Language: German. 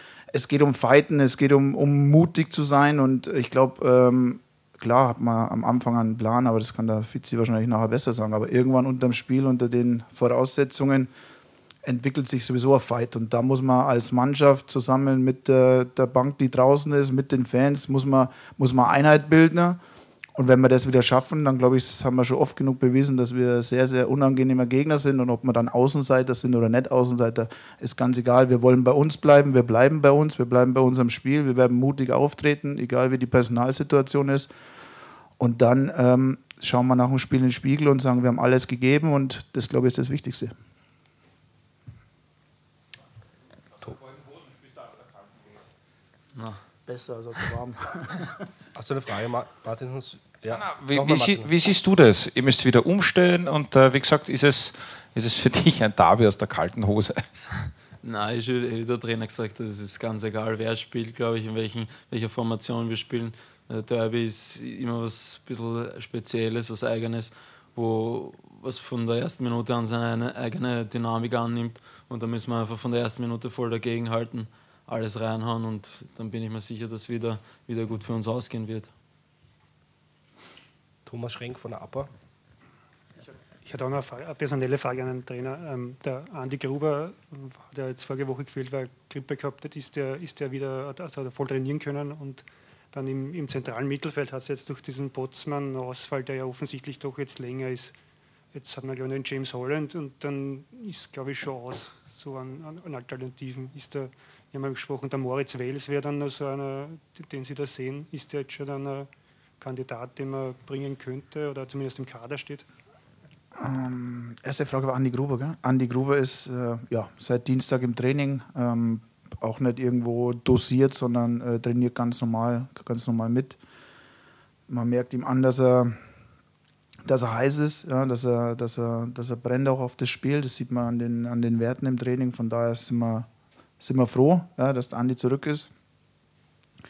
es geht um Fighten, es geht um, um mutig zu sein und ich glaube, ähm, klar hat man am Anfang einen Plan, aber das kann der Fizi wahrscheinlich nachher besser sagen. Aber irgendwann unter dem Spiel, unter den Voraussetzungen, entwickelt sich sowieso ein Fight. Und da muss man als Mannschaft zusammen mit der, der Bank, die draußen ist, mit den Fans, muss man, muss man Einheit bilden. Und wenn wir das wieder schaffen, dann glaube ich, das haben wir schon oft genug bewiesen, dass wir sehr, sehr unangenehmer Gegner sind. Und ob wir dann Außenseiter sind oder nicht Außenseiter, ist ganz egal. Wir wollen bei uns bleiben, wir bleiben bei uns, wir bleiben bei unserem Spiel, wir werden mutig auftreten, egal wie die Personalsituation ist. Und dann ähm, schauen wir nach dem Spiel in den Spiegel und sagen, wir haben alles gegeben und das, glaube ich, ist das Wichtigste. Top. Besser als aus der Warm. Hast du eine Frage, Martin? Ja. Wie, wie, sie, wie, siehst du das? Ihr müsst wieder umstellen und äh, wie gesagt, ist es, ist es für dich ein Derby aus der kalten Hose? Nein, ich habe der Trainer gesagt, es ist ganz egal, wer spielt, glaube ich, in welchen, welcher Formation wir spielen. Der Derby ist immer was ein bisschen Spezielles, was Eigenes, wo was von der ersten Minute an seine eigene Dynamik annimmt. Und da müssen wir einfach von der ersten Minute voll dagegen halten, alles reinhauen und dann bin ich mir sicher, dass wieder, wieder gut für uns ausgehen wird. Thomas Schrenk von der APA. Ich hatte auch noch eine, personelle Frage an den Trainer. Ähm, der Andi Gruber hat ja jetzt vorige Woche gefehlt, weil er Grippe gehabt hat. Ist der, ist der wieder also hat er voll trainieren können? Und dann im, im zentralen Mittelfeld hat es jetzt durch diesen Botsmann-Ausfall, der ja offensichtlich doch jetzt länger ist. Jetzt hat man, glaube ich, den James Holland und dann ist, glaube ich, schon aus so an, an Alternativen. Ist der, wir haben ja gesprochen, der Moritz Wels wäre dann so einer, den Sie da sehen. Ist der jetzt schon ein Kandidat, den man bringen könnte oder zumindest im Kader steht? Ähm, erste Frage war Andi Gruber. Gell? Andi Gruber ist äh, ja, seit Dienstag im Training, ähm, auch nicht irgendwo dosiert, sondern äh, trainiert ganz normal, ganz normal mit. Man merkt ihm an, dass er, dass er heiß ist, ja, dass, er, dass, er, dass er brennt auch auf das Spiel. Das sieht man an den, an den Werten im Training. Von daher sind wir, sind wir froh, ja, dass Andi zurück ist.